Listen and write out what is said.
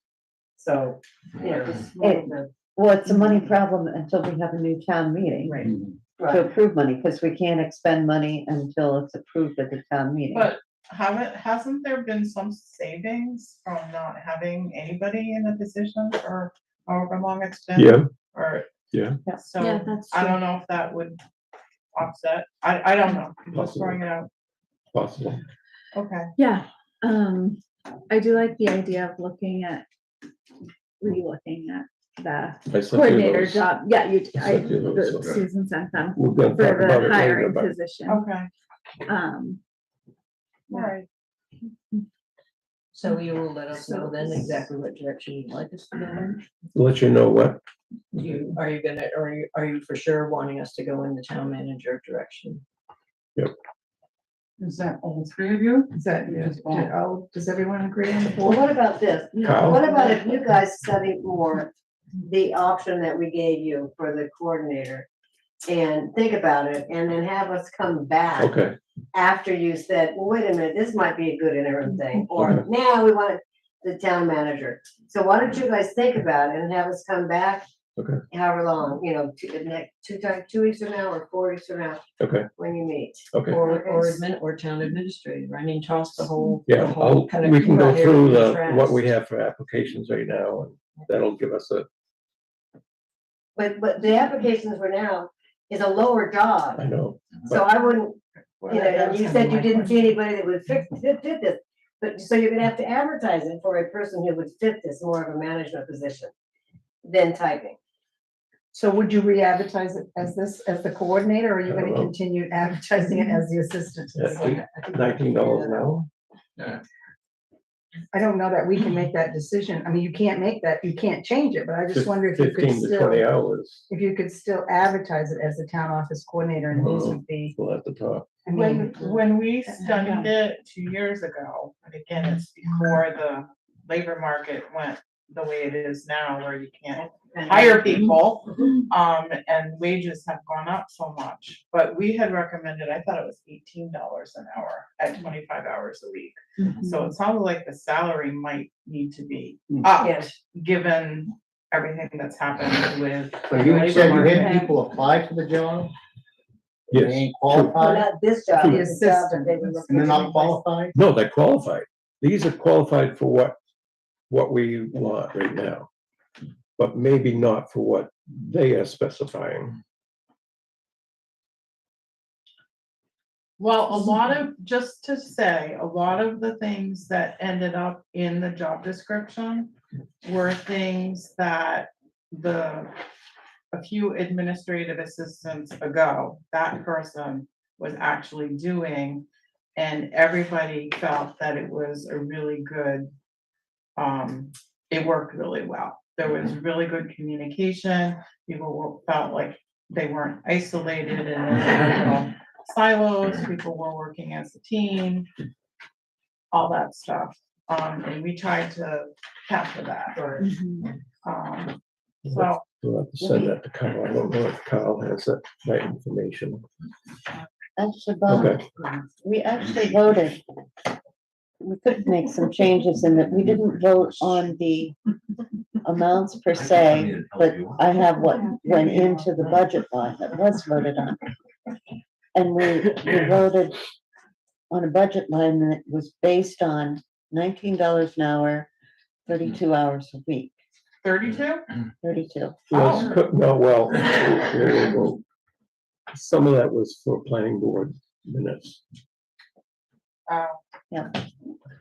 So, you know, it's more of a- Well, it's a money problem until we have a new town meeting. Right. To right, approve money, because we can't expend money until it's approved at the town meeting. But haven't, hasn't there been some savings from not having anybody in a position for however long it's been? yeah, Or. Yeah. Yeah. So that's I don't know if that would offset. I, I don't know. I'm just Possible. throwing it out. possible. Okay. Yeah, um, I do like the idea of looking at, re-looking at the I sent you coordinator those. job. Yeah, you, I I, sent you those, the- okay. Susan sent them We're gonna for talk about the it later, hiring but position. Okay, Um, all right. So you will let us know then exactly what direction you'd like us to go in? let you know what, Do You, are you gonna, are you, are you for sure wanting us to go in the town manager direction? Is that all three of you? Is that just all? does everyone agree on the well, what about this? Kyle, What about if you guys study more the option that we gave you for the coordinator? And think about it and then have us come back okay, after you said, well, wait a minute, this might be a good interim thing, or Okay. now we want the town manager. So why don't you guys think about it and have us come back? Okay. However long, you know, two, the next, two time, two weeks from now or four weeks from now, okay, when you meet. okay. Or, or Okay. admin, or town administrator? I mean, toss the whole. the Yeah, I'll, whole kind of we can go area through the, contrast. what we have for applications right now, and that'll give us a, But, but the applications for now is a lower I job, know, so I wouldn't, you know, and you said you didn't do. see anybody that would fit, fit, fit this. But, so you're gonna have to advertise it for a person who would fit this more of a management position than typing. So would you re-advertise it as this, as the coordinator, or are you I don't gonna know. continue advertising it as the assistant? to the Yeah, coordinator? I think- nineteen dollars an hour. I don't know that we can make that decision. I mean, you can't make that, you can't change it, but I just fif- wonder if you could Fifteen to twenty still, hours, if you could still advertise it as the town office coordinator and these Mhm. would be, we'll have to talk, I When, mean, uh, when we studied it two years ago, and again, it's before the labor market went the way it is now, where you can't hire people. Um, and wages have gone up so much, but we had recommended, I thought it was eighteen dollars an hour at twenty-five hours a week. So it sounded like the salary might need to be Mm. Yeah. upped, given everything that's happened with. So you labor said you market. had people apply for the job? They yes, ain't Well, qualified, not this job, The it's the job that assistant. they were looking. and they're to not replace. qualified? no, they're qualified, these are qualified for what, what we want right now. But maybe not for what they are specifying, Well, a lot of, just to say, a lot of the things that ended up in the job description were things that the, a few administrative assistants ago, that person was actually doing. And everybody felt that it was a really good, um, it worked really well. There was really good communication. People were- felt like they weren't isolated and in their little silos, people were working as a team, all that stuff. Um, and we tried to capture that, or, um, so, we'll have to send that to Kyle, I don't know if Kyle has that, that information, Actually, okay. Bob, we actually voted. We could make some changes in that. We didn't vote on the amounts per se, but I have what went into the budget line that was voted on. And we, we voted on a budget line that was based on nineteen dollars an hour, thirty-two hours a week, thirty-two? thirty-two. um, Was, co- no, well, whoa, whoa, whoa. some of that was for planning board minutes. Oh. Uh, Yeah.